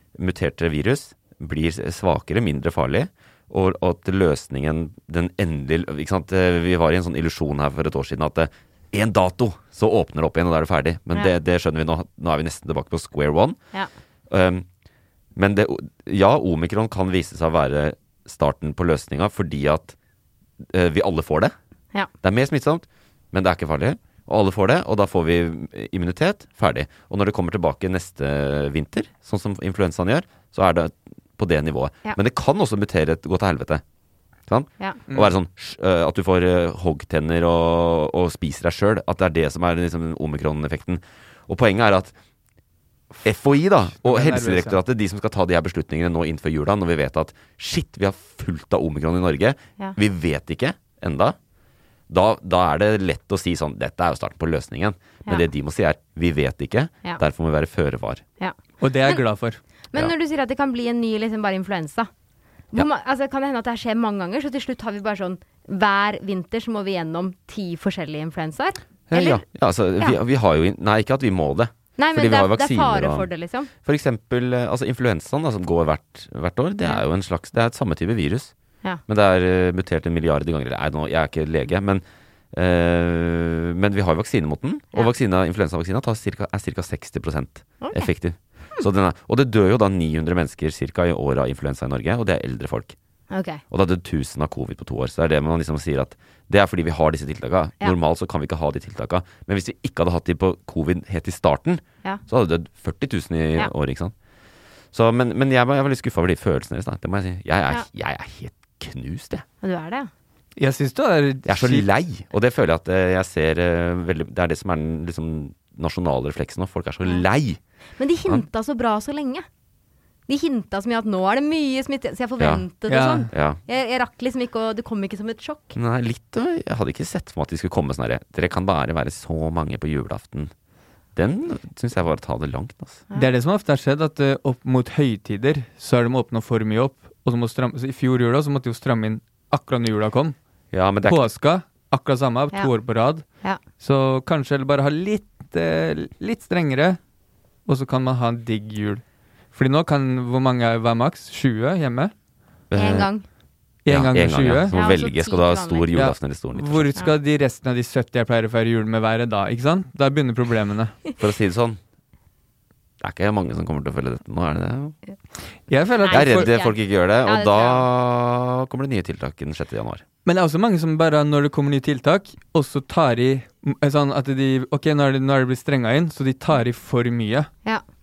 muterte virus blir svakere, mindre farlig. Og at løsningen, den endelige ikke sant? eh, Vi var i en sånn illusjon her for et år siden at eh, en dato, så åpner det opp igjen, og da er det ferdig. Men Ja. det, det skjønner vi nå. Nå er vi nesten tilbake på square one. Ja. Um, men det, ja, omikron kan vise seg å være starten på løsninga fordi at eh, vi alle får det. Ja. Det er mer smittsomt, men det er ikke farlig. Og alle får det, og da får vi immunitet. Ferdig. Og når det kommer tilbake neste vinter, sånn som influensaen gjør, så er det på det nivået. Ja. Men det kan også mutere, gå til helvete. Ikke Sant? Ja. Og være sånn sj- eh, at du får eh, hoggtenner og, og spiser deg sjøl. At det er det som er liksom, omikron-effekten. Og poenget er at FHI da, og Nå ble jeg Helsedirektoratet, de som skal ta de her beslutningene nå innenfor jula, når vi vet at shit, vi har fullt av omikron i Norge. Ja. Vi vet ikke enda. Da, da er det lett å si sånn Dette er jo starten på løsningen. Men Ja. det de må si er vi vet ikke, Ja. derfor må vi være føre var. ja. Og det er jeg glad for. Men Ja. når du sier at det kan bli en ny liksom bare influensa hvor Ja. ma- altså, Kan det hende at det skjer mange ganger, så til slutt har vi bare sånn hver vinter så må vi gjennom ti forskjellige influensaer? Ja, Eller? ja. ja, altså, Vi, Ja. vi har jo inn- Nei, ikke at vi må det. Nei, men Fordi vi det har er, jo det er vaksiner fare og- for det, liksom. For eksempel eh, altså influensaen da, som går hvert, hvert år, det er jo en slags, det er et samme type virus. Ja. Men det er eh, mutert en milliard ganger. Eller, I don't know, jeg er ikke lege, men, eh, men vi har jo vaksine mot den. Og Ja. vaksina, influensavaksina tar cirka, er ca. 60 effektiv. Så den er, og det dør jo da 900 mennesker cirka, i året av influensa i Norge, og det er eldre folk. Ok. Og det har dødd 1000 av covid på to år. Så det er det man liksom sier at det er fordi vi har disse tiltaka. Ja. Normalt så kan vi ikke ha de tiltaka. Men hvis vi ikke hadde hatt de på covid helt i starten, Ja. så hadde det dødd 40 000 i Ja. året, ikke sant. Så, men, men jeg, var, jeg var litt skuffa over de følelsene deres, da. Det må jeg si. Jeg er, Ja. jeg er helt knust, jeg. Men du er det, ja? Jeg syns det er Jeg er så kjipt. lei. Og det føler jeg at eh, jeg ser eh, veldig Det er det som er den liksom, nasjonale refleksen nå. Folk er så lei. Men de hinta så bra så lenge. De hinta så mye at nå er det mye smitte, så jeg forventet det Ja. sånn. Ja. Jeg, jeg rakk liksom ikke å Det kom ikke som et sjokk. Nei, litt øh, Jeg hadde ikke sett for meg at de skulle komme sånn herre Dere kan bare være så mange på julaften. Den syns jeg var å ta det langt, altså. Det er det som ofte har skjedd, at eh, opp mot høytider så har de åpna for mye opp. Og så må stramme, så I fjor jula så måtte de jo stramme inn akkurat når jula kom. Ja, men det er ikke Påska, akkurat samme, Ja. to år på rad. Ja. Så kanskje eller bare ha litt, eh, litt strengere, og så kan man ha en digg jul. Fordi nå kan hvor mange er hver maks? 20 hjemme? Én gang. Én gang en med 20? Ja. Så må Ja, altså velge. ti Skal du ha vanlig. stor Ja. julaften eller stor nyttårsaften? Hvor skal de resten av de 70 jeg pleier å feire jul med være da? ikke sant? Da begynner problemene. For å si det sånn. Det er ikke mange som kommer til å følge dette nå, er det det? Jeg føler Jeg at er folk- redd det folk ikke gjør det, Ja, og det da tror jeg. kommer det nye tiltak den 6. januar. Men det er også mange som bare, når det kommer nye tiltak, også tar i mm, sånn at de Ok, nå er det, nå er det blitt strenga inn, så de tar i for mye. Ja.